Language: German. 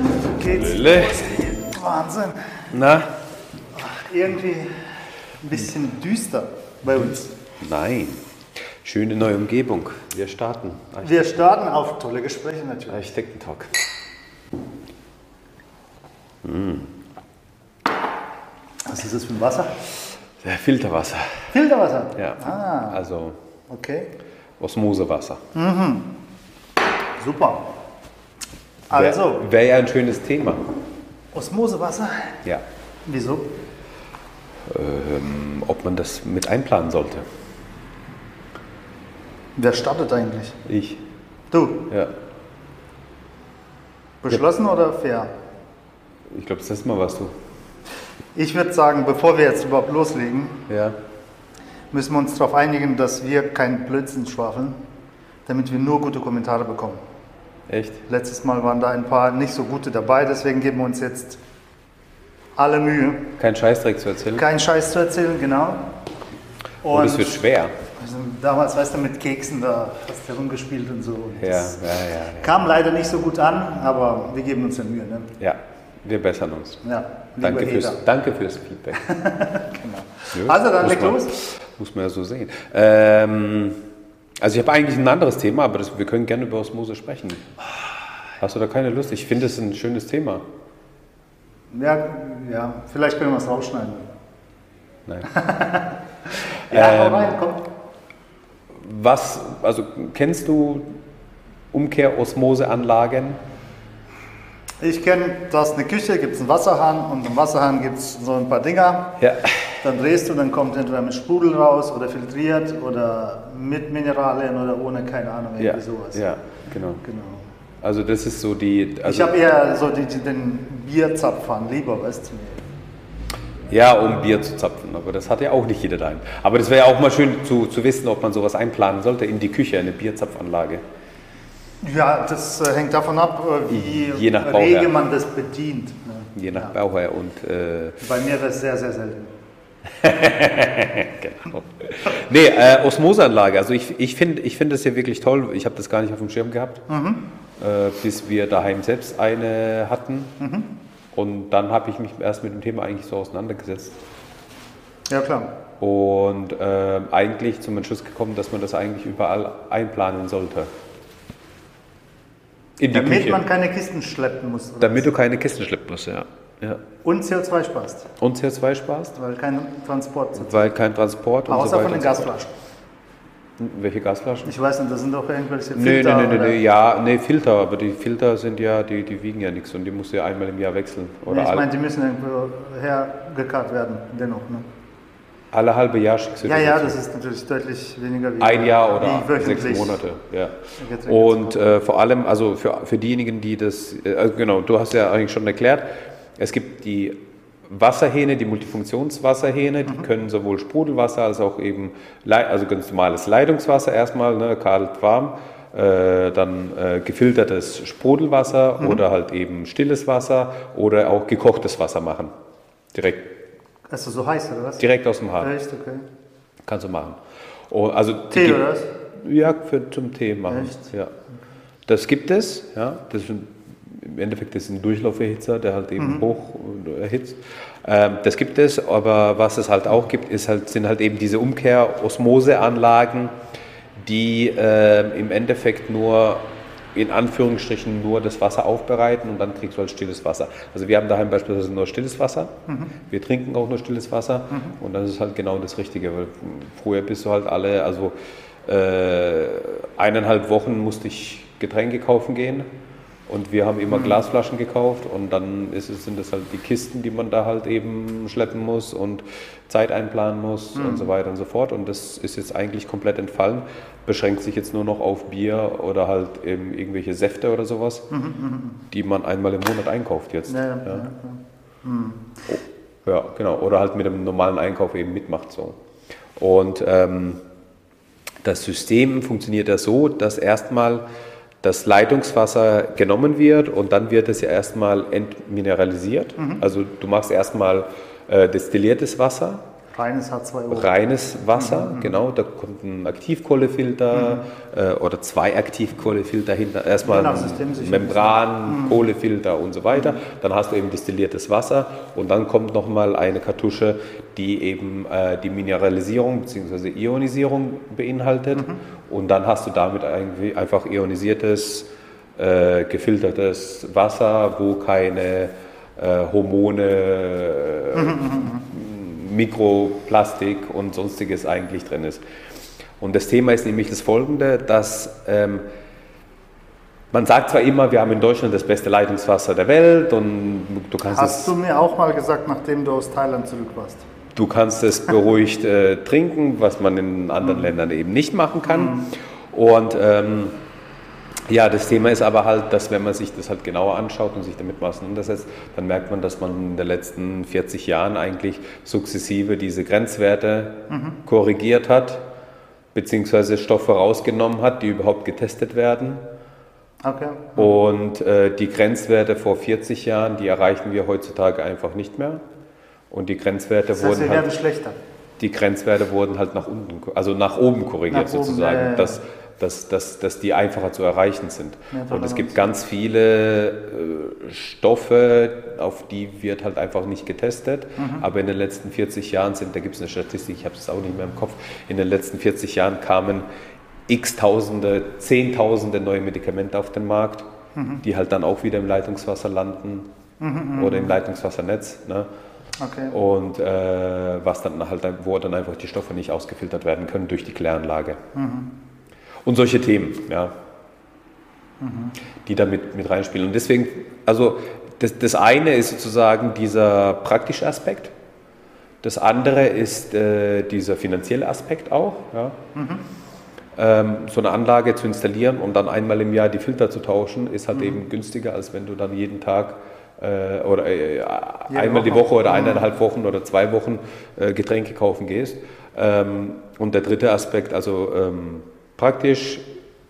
Geht's? Lille. Wahnsinn. Na? Irgendwie ein bisschen düster bei uns. Nein. Schöne neue Umgebung. Wir starten. Arch- Wir starten auf tolle Gespräche natürlich. Architektentalk. Was ist das für ein Wasser? Äh, Filterwasser. Filterwasser. Ja. Ah. Also Okay, Osmosewasser. super. Also, Wäre wär ja ein schönes Thema. Osmosewasser. Ja. Wieso? Ähm, ob man das mit einplanen sollte. Wer startet eigentlich? Ich. Du, Ja. beschlossen oder fair? Ich glaube, das letzte Mal warst du. Ich würde sagen, bevor wir jetzt überhaupt loslegen, Ja. müssen wir uns darauf einigen, dass wir keinen Blödsinn schwafeln, damit wir nur gute Kommentare bekommen. Echt? Letztes Mal waren da ein paar nicht so gute dabei, deswegen geben wir uns jetzt alle Mühe, Kein Scheißdreck zu erzählen. keinen Scheiß zu erzählen, genau. Und es wird schwer. also damals, weißt du, mit Keksen da hast du herumgespielt und so. Und Ja, das ja, ja, ja. Kam leider nicht so gut an, aber wir geben uns ja Mühe. Ne? Ja, wir bessern uns. Ja, lieber Danke Eder. fürs, danke fürs Feedback. Ja, Also dann muss leg man- los. Muss man ja so sehen. Ähm, also ich habe eigentlich ein anderes Thema, aber das, wir können gerne über Osmose sprechen. Hast du da keine Lust? Ich finde es ein schönes Thema. Ja, ja, vielleicht können wir es rausschneiden. Nein. Ähm, Ja, hau rein, komm. Was, also kennst du Umkehr-Osmose-Anlagen? Ich kenne, da ist eine Küche, gibt es einen Wasserhahn und im Wasserhahn gibt es so ein paar Dinger. Ja. Dann drehst du, dann kommt entweder mit Sprudel raus oder filtriert oder mit Mineralien oder ohne, keine Ahnung, irgendwie Ja, sowas. ja, genau. Genau. Also das ist so die... ich Also, habe eher so die, die, den Bierzapfhahn lieber, weißt du? ja, um Bier zu zapfen, aber das hat ja auch nicht jeder daheim. Aber das wäre ja auch mal schön zu, zu wissen, ob man sowas einplanen sollte in die Küche, eine Bierzapfanlage. Ja, das äh, hängt davon ab, äh, wie Je nach Bauherr. rege man das bedient. Ne? Je nach ja. Bauherr und... Äh, Bei mir wäre es sehr, sehr selten. Genau. Nee, äh, Osmoseanlage. Also ich, ich finde ich find das hier wirklich toll. Ich habe das gar nicht auf dem Schirm gehabt, Mhm. äh, bis wir daheim selbst eine hatten. Mhm. Und dann habe ich mich erst mit dem Thema eigentlich so auseinandergesetzt. Ja, klar. Und ähm, eigentlich zum Entschluss gekommen, dass man das eigentlich überall einplanen sollte. In die Damit Küche. man keine Kisten schleppen muss. oder Damit was. du keine Kisten schleppen musst, ja. ja. Und CO2 sparst, Und CO2 sparst, weil kein Transport sitzt. weil kein Transport und so Außer weiter. von den und so Gasflaschen. fort. Welche Gasflaschen? Ich weiß nicht, das sind doch irgendwelche Nee, Filter. nee, nee, oder- nee, ja, nee, Filter, aber die Filter sind ja, die, die wiegen ja nichts und die musst du ja einmal im Jahr wechseln. Oder Nee, ich alle, meine, die müssen irgendwo hergekarrt werden, dennoch. Ne? alle halbe Jahr schickst du Ja, die ja, dazu. das ist natürlich deutlich weniger wie ein Jahr wie oder wöchentlich. sechs Monate. Ja. Getränke Und äh, vor allem, also für, für diejenigen, die das, äh, also genau, du hast ja eigentlich schon erklärt, es gibt die Wasserhähne, die Multifunktionswasserhähne, die können sowohl Sprudelwasser als auch eben, Lei- also ganz normales Leitungswasser erstmal, ne, kalt, warm, äh, dann äh, gefiltertes Sprudelwasser oder halt eben stilles Wasser oder auch gekochtes Wasser machen. Direkt, Hast du so heiß oder was? direkt aus dem Hahn. Echt, okay. Kannst du machen. Und also die- Tee oder was? ja, für, zum Tee machen. Echt? Ja. Das gibt es, ja. Das ist ein, Im Endeffekt ist ein Durchlauferhitzer, der halt eben hoch äh, erhitzt. Ähm, das gibt es, aber was es halt auch gibt, ist halt, sind halt eben diese Umkehr-Osmose-Anlagen, die ähm, im Endeffekt nur in Anführungsstrichen nur das Wasser aufbereiten und dann kriegst du halt stilles Wasser. Also wir haben daheim beispielsweise nur stilles Wasser. Wir trinken auch nur stilles Wasser und das ist halt genau das Richtige, weil früher bist du halt alle, also äh, eineinhalb Wochen musste ich Getränke kaufen gehen und wir haben immer Glasflaschen gekauft und dann ist es, sind das halt die Kisten, die man da halt eben schleppen muss und Zeit einplanen muss und so weiter und so fort. Und das ist jetzt eigentlich komplett entfallen, beschränkt sich jetzt nur noch auf Bier oder halt eben irgendwelche Säfte oder sowas, die man einmal im Monat einkauft jetzt. Ja, ja, ja. ja. Ja, genau. Oder halt mit einem normalen Einkauf eben mitmacht so. Und ähm, das System funktioniert ja so, dass erstmal das Leitungswasser genommen wird und dann wird es ja erstmal entmineralisiert. Also du machst erstmal äh, destilliertes Wasser Reines H2O. reines Wasser, genau, da kommt ein Aktivkohlefilter äh, oder zwei Aktivkohlefilter hinter, erstmal Je nach Systemsicherung. Membran, Kohlefilter und so weiter, dann hast du eben destilliertes Wasser und dann kommt nochmal eine Kartusche, die eben äh, die Mineralisierung bzw. Ionisierung beinhaltet und dann hast du damit irgendwie einfach ionisiertes, äh, gefiltertes Wasser, wo keine äh, Hormone, äh, Mikroplastik und sonstiges eigentlich drin ist. Und das Thema ist nämlich das folgende, dass ähm, man sagt zwar immer, wir haben in Deutschland das beste Leitungswasser der Welt und du kannst es Hast du mir auch mal gesagt, nachdem du aus Thailand zurück warst? Du kannst es beruhigt äh, trinken, was man in Mhm. anderen Ländern eben nicht machen kann. Und ähm, ja, das Thema ist aber halt, dass wenn man sich das halt genauer anschaut und sich damit mal auseinandersetzt, dann merkt man, dass man in den letzten 40 Jahren eigentlich sukzessive diese Grenzwerte Mhm. korrigiert hat, beziehungsweise Stoffe rausgenommen hat, die überhaupt getestet werden. Okay. Und äh, die Grenzwerte vor 40 Jahren, die erreichen wir heutzutage einfach nicht mehr. Und die Grenzwerte Das heißt, wurden wir halt werden schlechter. die Grenzwerte wurden halt nach unten, also nach oben korrigiert Nach oben, sozusagen, ja, ja, ja. Dass, dass, dass, dass die einfacher zu erreichen sind. Mehr Und es Toleranz. gibt ganz viele äh, Stoffe, auf die wird halt einfach nicht getestet. Mhm. Aber in den letzten 40 Jahren sind, da gibt es eine Statistik, ich habe es auch nicht mehr im Kopf, in den letzten 40 Jahren kamen x Tausende, Zehntausende neue Medikamente auf den Markt, Mhm. die halt dann auch wieder im Leitungswasser landen oder mhm. im Leitungswassernetz. Ne? Okay. Und äh, was dann halt, wo dann einfach die Stoffe nicht ausgefiltert werden können durch die Kläranlage. Und solche Themen, ja, die da mit, mit reinspielen. Und deswegen, also das, das eine ist sozusagen dieser praktische Aspekt. Das andere ist äh, dieser finanzielle Aspekt auch. Ja. Ähm, so eine Anlage zu installieren und dann einmal im Jahr die Filter zu tauschen, ist halt eben günstiger, als wenn du dann jeden Tag äh, oder äh, einmal die Woche. Woche oder eineinhalb Wochen oder zwei Wochen äh, Getränke kaufen gehst. Ähm, und der dritte Aspekt, also ähm, praktisch,